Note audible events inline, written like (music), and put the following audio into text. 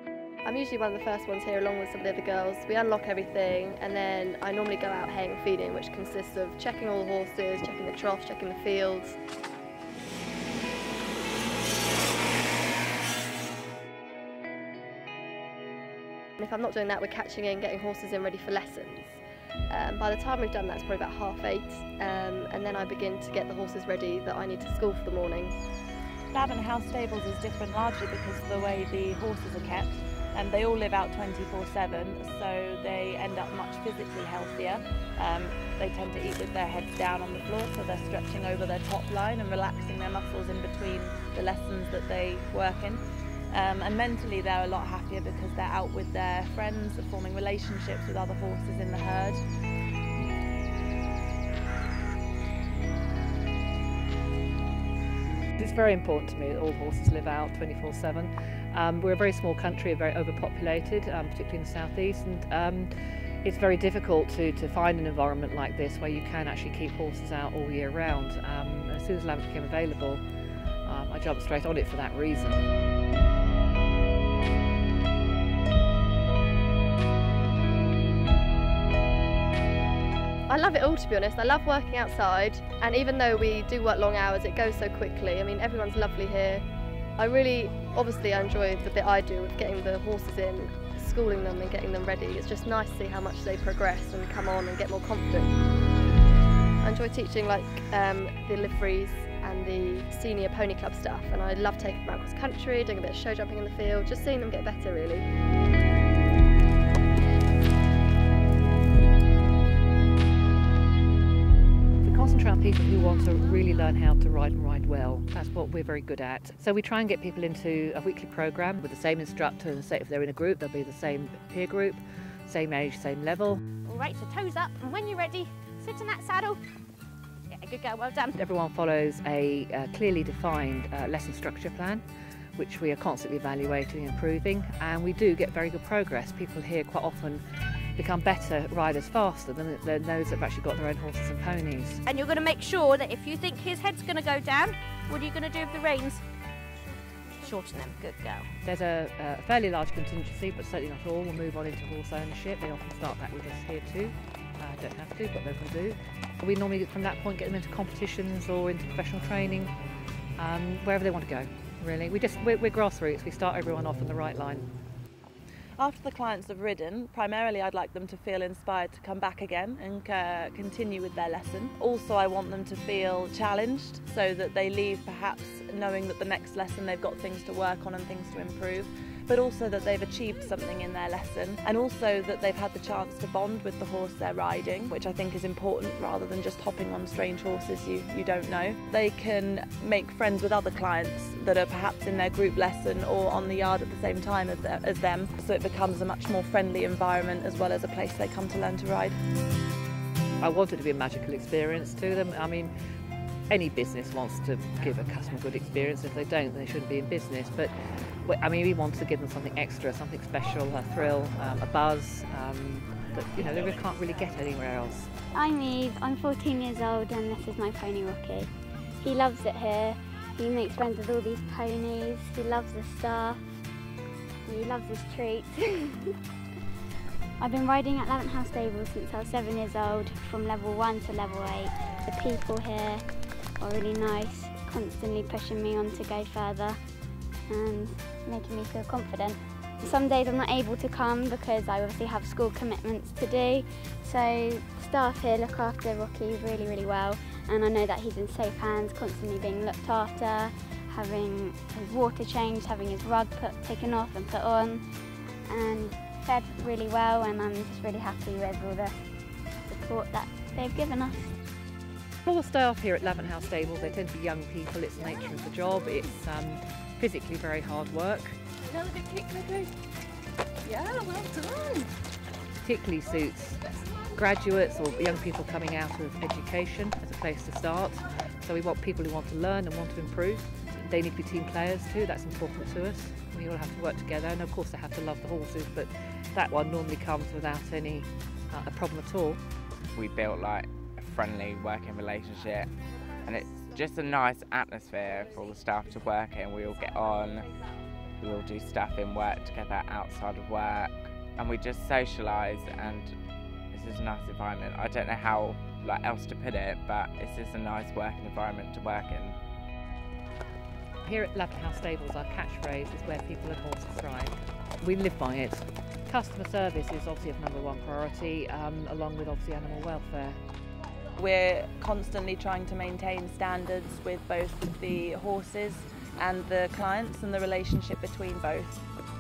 I'm usually one of the first ones here along with some of the other girls. We unlock everything and then I normally go out haying and feeding which consists of checking all the horses, checking the troughs, checking the fields. And if I'm not doing that, we're catching in, getting horses in ready for lessons. Um, by the time we've done that, it's probably about half eight, um, and then I begin to get the horses ready that I need to school for the morning. Lavant House Stables is different largely because of the way the horses are kept and they all live out 24-7 so they end up much physically healthier. Um, they tend to eat with their heads down on the floor so they're stretching over their top line and relaxing their muscles in between the lessons that they work in. Um, and mentally they're a lot happier because they're out with their friends, forming relationships with other horses in the herd. Very important to me that all horses live out 24-7. Um, we're a very small country, very overpopulated, um, particularly in the southeast, and um, it's very difficult to, to find an environment like this where you can actually keep horses out all year round. Um, as soon as land became available, um, I jumped straight on it for that reason. I love it all to be honest. I love working outside and even though we do work long hours it goes so quickly. I mean everyone's lovely here. I really obviously I enjoy the bit I do with getting the horses in, schooling them and getting them ready. It's just nice to see how much they progress and come on and get more confident. I enjoy teaching like um, the liveries and the senior pony club stuff and I love taking them out country, doing a bit of show jumping in the field, just seeing them get better really. People who want to really learn how to ride and ride well. That's what we're very good at. So we try and get people into a weekly program with the same instructor and say if they're in a group, they'll be the same peer group, same age, same level. All right, so toes up, and when you're ready, sit in that saddle. Yeah, good girl, well done. Everyone follows a uh, clearly defined uh, lesson structure plan which we are constantly evaluating and improving and we do get very good progress. People here quite often become better riders faster than, than those that have actually got their own horses and ponies. And you're going to make sure that if you think his head's going to go down, what are you going to do with the reins? Shorten them, good girl. There's a, a fairly large contingency, but certainly not all, will move on into horse ownership. They often start that with us here too. Uh, don't have to, but they can do. We normally, from that point, get them into competitions or into professional training, um, wherever they want to go, really. We just, we're, we're grassroots, we start everyone off on the right line. After the clients have ridden, primarily I'd like them to feel inspired to come back again and uh, continue with their lesson. Also I want them to feel challenged so that they leave perhaps knowing that the next lesson they've got things to work on and things to improve but also that they've achieved something in their lesson and also that they've had the chance to bond with the horse they're riding, which I think is important rather than just hopping on strange horses you, you don't know. They can make friends with other clients that are perhaps in their group lesson or on the yard at the same time as, as them, so it becomes a much more friendly environment as well as a place they come to learn to ride. I want it to be a magical experience to them. I mean, any business wants to give a customer a good experience. If they don't, they shouldn't be in business. But I mean, we want to give them something extra, something special, a thrill, um, a buzz um, that you know they can't really get anywhere else. I'm Eve. I'm 14 years old, and this is my pony Rocky. He loves it here. He makes friends with all these ponies. He loves the staff. He loves his treats. (laughs) I've been riding at Lavant House Stable since I was seven years old, from level one to level eight. The people here are really nice, constantly pushing me on to go further and making me feel confident. Some days I'm not able to come because I obviously have school commitments to do, so staff here look after Rocky really, really well, and I know that he's in safe hands, constantly being looked after, having his water changed, having his rug put, taken off and put on, and fed really well, and I'm just really happy with all the support that they've given us. All the staff here at Lavant House Stables, they tend to be young people, it's the nature of the job, it's um, physically very hard work. Another big kick, quickly. Yeah, well done. Particularly suits graduates or young people coming out of education as a place to start. So we want people who want to learn and want to improve. They need to be team players too, that's important to us. We all have to work together and of course they have to love the horses, but that one normally comes without any uh, problem at all. We built like a friendly working relationship and it's just a nice atmosphere for all the staff to work in. We all get on, we all do stuff in work together outside of work, and we just socialise. And this is a nice environment. I don't know how like else to put it, but it's just a nice working environment to work in. Here at Lavant House Stables, our catchphrase is where people and horses thrive. We live by it. Customer service is obviously of number one priority, um, along with obviously animal welfare. We're constantly trying to maintain standards with both the horses and the clients and the relationship between both.